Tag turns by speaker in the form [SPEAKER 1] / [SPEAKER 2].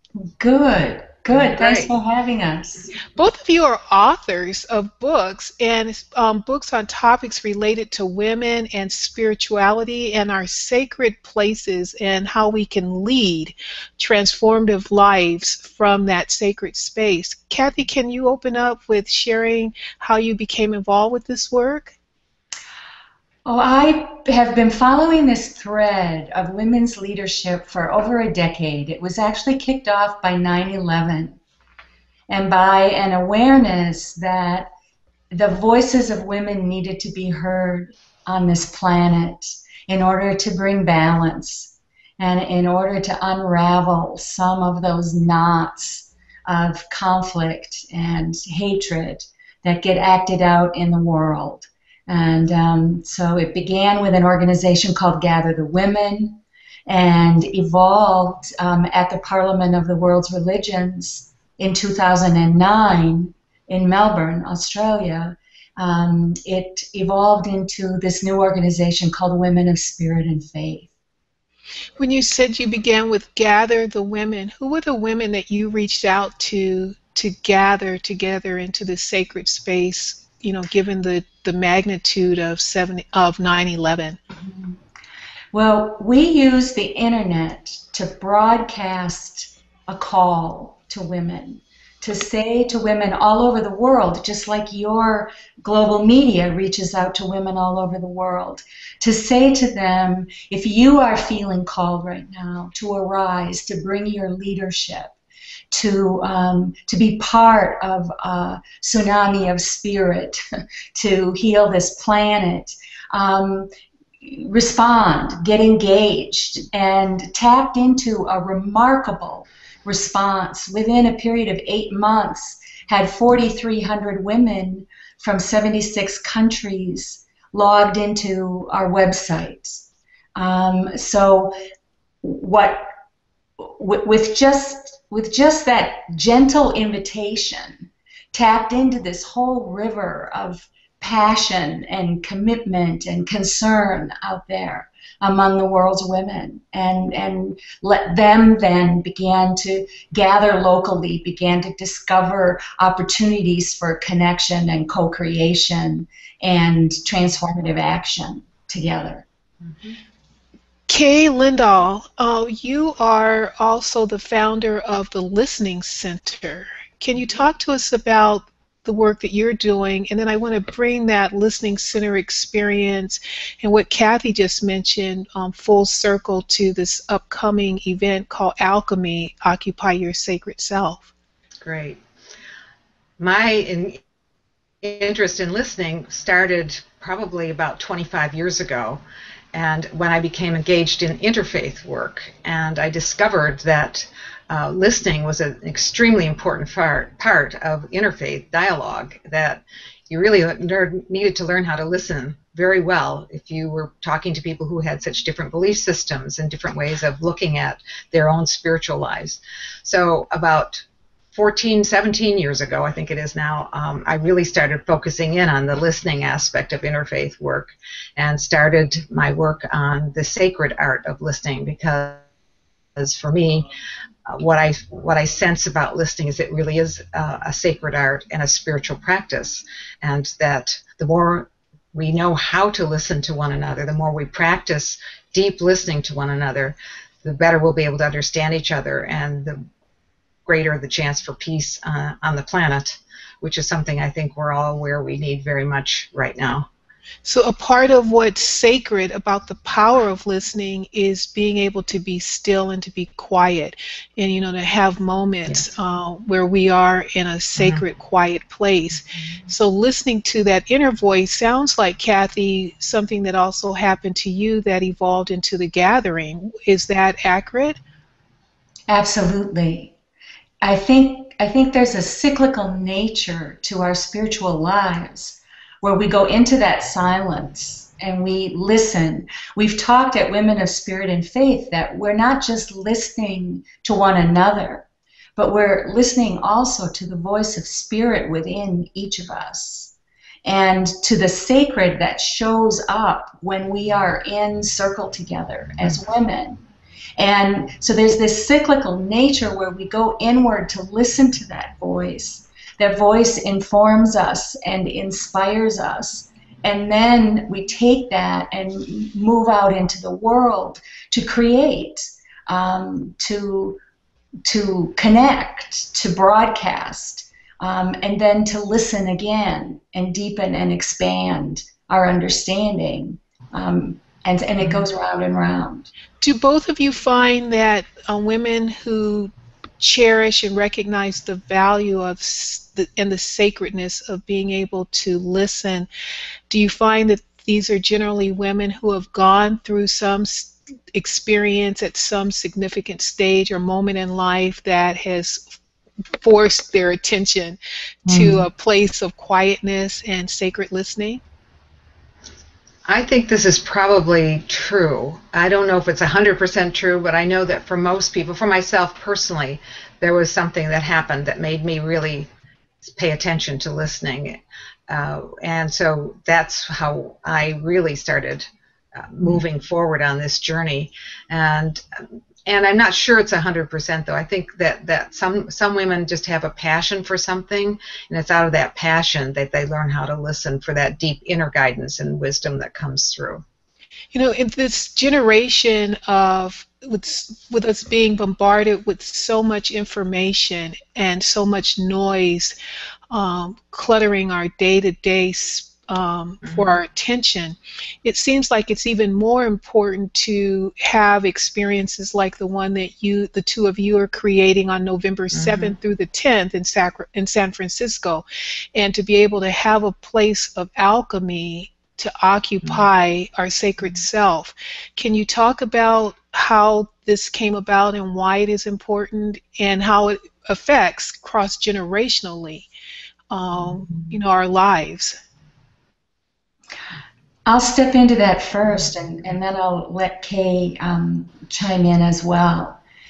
[SPEAKER 1] Good. Good. Thanks for having us.
[SPEAKER 2] Both of you are authors of books and um, books on topics related to women and spirituality and our sacred places and how we can lead transformative lives from that sacred space. Kathe, can you open up with sharing how you became involved with this work?
[SPEAKER 1] Oh, I have been following this thread of women's leadership for over a decade. It was actually kicked off by 9 11 and by an awareness that the voices of women needed to be heard on this planet in order to bring balance and in order to unravel some of those knots of conflict and hatred that get acted out in the world. And um, so it began with an organization called Gather the Women and evolved um, at the Parliament of the World's Religions in 2009 in Melbourne, Australia. Um, it evolved into this new organization called Women of Spirit and Faith.
[SPEAKER 2] When you said you began with Gather the Women, who were the women that you reached out to to gather together into this sacred space you know, given the, the magnitude of seven of 9/11?
[SPEAKER 1] Well, we use the internet to broadcast a call to women, to say to women all over the world, just like your global media reaches out to women all over the world, to say to them, if you are feeling called right now to arise, to bring your leadership, to um, to be part of a tsunami of spirit to heal this planet. Um, respond, get engaged, and tapped into a remarkable response within a period of eight months. Had 4,300 women from 76 countries logged into our website. Um, so, what with just with just that gentle invitation, tapped into this whole river of passion and commitment and concern out there among the world's women and and let them then began to gather locally began to discover opportunities for connection and co-creation and transformative action together mm-hmm.
[SPEAKER 2] Kay Lindahl, uh, you are also the founder of the Listening Center. Can you talk to us about the work that you're doing? And then I want to bring that Listening Center experience and what Kathe just mentioned um, full circle to this upcoming event called Alchemy Occupy Your Sacred Self.
[SPEAKER 3] Great. My in interest in listening started probably about 25 years ago and when I became engaged in interfaith work, and I discovered that uh, listening was an extremely important part, part of interfaith dialogue, that you really needed to learn how to listen very well if you were talking to people who had such different belief systems and different ways of looking at their own spiritual lives. So, about 14, 17 years ago, I think it is now, um, I really started focusing in on the listening aspect of interfaith work and started my work on the sacred art of listening because for me, uh, what I what I sense about listening is it really is uh, a sacred art and a spiritual practice, and that the more we know how to listen to one another, the more we practice deep listening to one another, the better we'll be able to understand each other, and the greater the chance for peace uh, on the planet, which is something I think we're all aware we need very much right now.
[SPEAKER 2] So, a part of what's sacred about the power of listening is being able to be still and to be quiet, and you know, to have moments yes. uh, where we are in a sacred, mm-hmm. quiet place. Mm-hmm. So, listening to that inner voice sounds like, Kathe, something that also happened to you that evolved into the gathering. Is that accurate?
[SPEAKER 1] Absolutely I think I think there's a cyclical nature to our spiritual lives where we go into that silence and we listen. We've talked at Women of Spirit and Faith that we're not just listening to one another, but we're listening also to the voice of spirit within each of us and to the sacred that shows up when we are in circle together as mm-hmm. women. And so there's this cyclical nature where we go inward to listen to that voice. That voice informs us and inspires us. And then we take that and move out into the world to create, um, to, to connect, to broadcast, um, and then to listen again and deepen and expand our understanding. Um, and, and it goes round and round.
[SPEAKER 2] Do both of you find that uh, women who cherish and recognize the value of the, and the sacredness of being able to listen, do you find that these are generally women who have gone through some experience at some significant stage or moment in life that has forced their attention mm. to a place of quietness and sacred listening?
[SPEAKER 3] I think this is probably true. I don't know if it's 100% true, but I know that for most people, for myself personally, there was something that happened that made me really pay attention to listening. Uh, and so that's how I really started uh, moving forward on this journey. And and I'm not sure it's 100% though. I think that, that some some women just have a passion for something, and it's out of that passion that they learn how to listen for that deep inner guidance and wisdom that comes through.
[SPEAKER 2] You know, in this generation of with with us being bombarded with so much information and so much noise, um, cluttering our day-to-day um, mm-hmm. for our attention, it seems like it's even more important to have experiences like the one that you, the two of you, are creating on November 7th mm-hmm. through the 10th in, Sac- in San Francisco, and to be able to have a place of alchemy to occupy mm-hmm. our sacred mm-hmm. self. Can you talk about how this came about and why it is important and how it affects cross generationally, um, mm-hmm. you know, our lives?
[SPEAKER 1] I'll step into that first, and, and then I'll let Kay um, chime in as well.